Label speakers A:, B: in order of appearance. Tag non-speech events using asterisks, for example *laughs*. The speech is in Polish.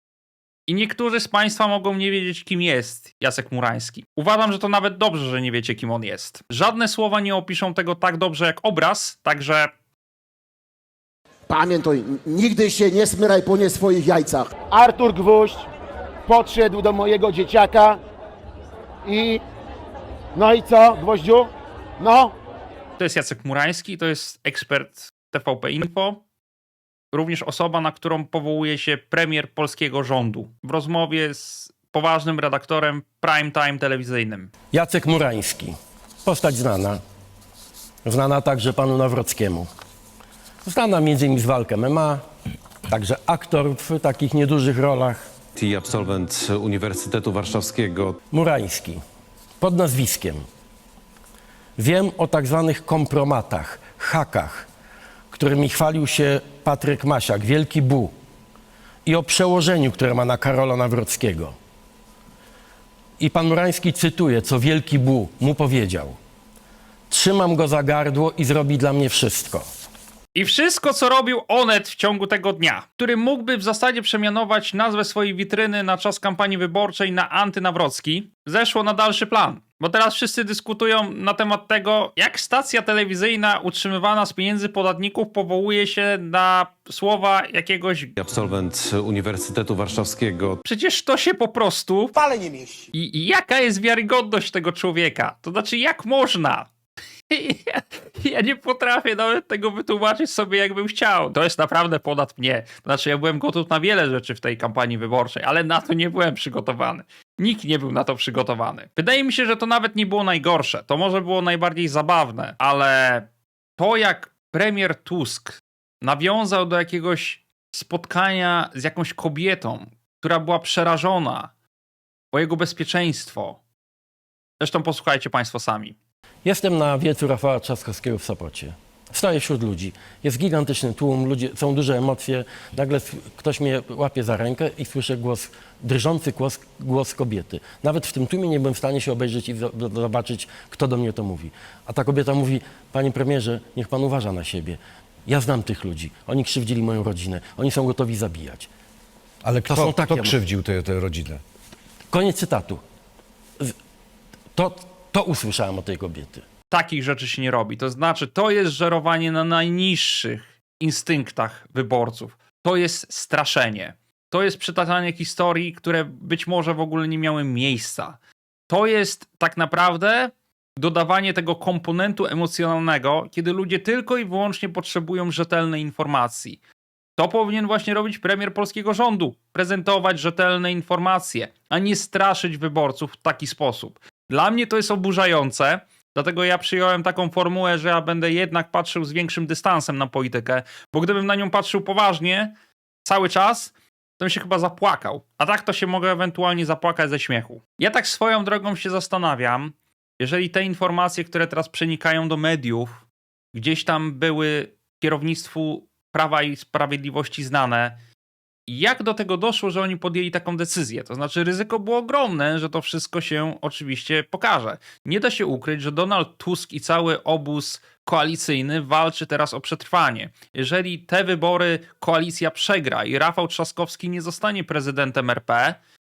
A: I niektórzy z Państwa mogą nie wiedzieć, kim jest Jacek Murański. Uważam, że to nawet dobrze, że nie wiecie, kim on jest. Żadne słowa nie opiszą tego tak dobrze jak obraz, także
B: Pamiętaj, nigdy się nie smyraj po nie swoich jajcach.
C: Artur Gwóźdź podszedł do mojego dzieciaka i... No i co, Gwoździu? No,
A: to jest Jacek Murański, to jest ekspert TVP Info. Również osoba, na którą powołuje się premier polskiego rządu w rozmowie z poważnym redaktorem prime time telewizyjnym.
D: Jacek Murański. Postać znana. Znana także panu Nawrockiemu. Znana m.in. z walk MMA, także aktor w takich niedużych rolach.
E: I absolwent Uniwersytetu Warszawskiego.
D: Murański. Pod nazwiskiem. Wiem o tak zwanych kompromatach, hakach, którymi chwalił się Patryk Masiak, Wielki Bu. I o przełożeniu, które ma na Karola Nawrockiego. I pan Murański cytuje, co Wielki Bu mu powiedział. Trzymam go za gardło i zrobi dla mnie wszystko.
A: I wszystko, co robił Onet w ciągu tego dnia, który mógłby w zasadzie przemianować nazwę swojej witryny na czas kampanii wyborczej na antynawrocki, zeszło na dalszy plan. Bo teraz wszyscy dyskutują na temat tego, jak stacja telewizyjna utrzymywana z pieniędzy podatników powołuje się na słowa jakiegoś.
E: Absolwent Uniwersytetu Warszawskiego.
A: Przecież to się po prostu.
B: Pale nie mieści.
A: I, I jaka jest wiarygodność tego człowieka? To znaczy, jak można? Ja, *laughs* ja nie potrafię nawet tego wytłumaczyć sobie, jakbym chciał. To jest naprawdę ponad mnie. Znaczy, ja byłem gotów na wiele rzeczy w tej kampanii wyborczej, ale na to nie byłem przygotowany. Nikt nie był na to przygotowany. Wydaje mi się, że to nawet nie było najgorsze. To może było najbardziej zabawne, ale to, jak premier Tusk nawiązał do jakiegoś spotkania z jakąś kobietą, która była przerażona o jego bezpieczeństwo. Zresztą posłuchajcie Państwo sami.
D: Jestem na wiecu Rafała Trzaskowskiego w Sopocie. Stoję wśród ludzi. Jest gigantyczny tłum, ludzie, są duże emocje. Nagle ktoś mnie łapie za rękę i słyszę głos, drżący głos, głos kobiety. Nawet w tym tłumie nie byłem w stanie się obejrzeć i zo- zobaczyć, kto do mnie to mówi. A ta kobieta mówi, panie premierze, niech pan uważa na siebie. Ja znam tych ludzi. Oni krzywdzili moją rodzinę. Oni są gotowi zabijać.
F: Ale
D: To
F: kto,
D: takie
F: kto krzywdził tę tę rodzinę?
D: Koniec cytatu. To, to usłyszałem od tej kobiety.
A: Takich rzeczy się nie robi. To znaczy, to jest żerowanie na najniższych instynktach wyborców. To jest straszenie. To jest przytaczanie historii, które być może w ogóle nie miały miejsca. To jest tak naprawdę dodawanie tego komponentu emocjonalnego, kiedy ludzie tylko i wyłącznie potrzebują rzetelnej informacji. To powinien właśnie robić premier polskiego rządu. Prezentować rzetelne informacje, a nie straszyć wyborców w taki sposób. Dla mnie to jest oburzające, Dlatego ja przyjąłem taką formułę, że ja będę jednak patrzył z większym dystansem na politykę, bo gdybym na nią patrzył poważnie cały czas, to bym się chyba zapłakał. A tak to się mogę ewentualnie zapłakać ze śmiechu. Ja tak swoją drogą się zastanawiam, jeżeli te informacje, które teraz przenikają do mediów, gdzieś tam były kierownictwu Prawa i Sprawiedliwości znane, jak do tego doszło, że oni podjęli taką decyzję? To znaczy, ryzyko było ogromne, że to wszystko się oczywiście pokaże. Nie da się ukryć, że Donald Tusk i cały obóz koalicyjny walczy teraz o przetrwanie. Jeżeli te wybory koalicja przegra i Rafał Trzaskowski nie zostanie prezydentem RP,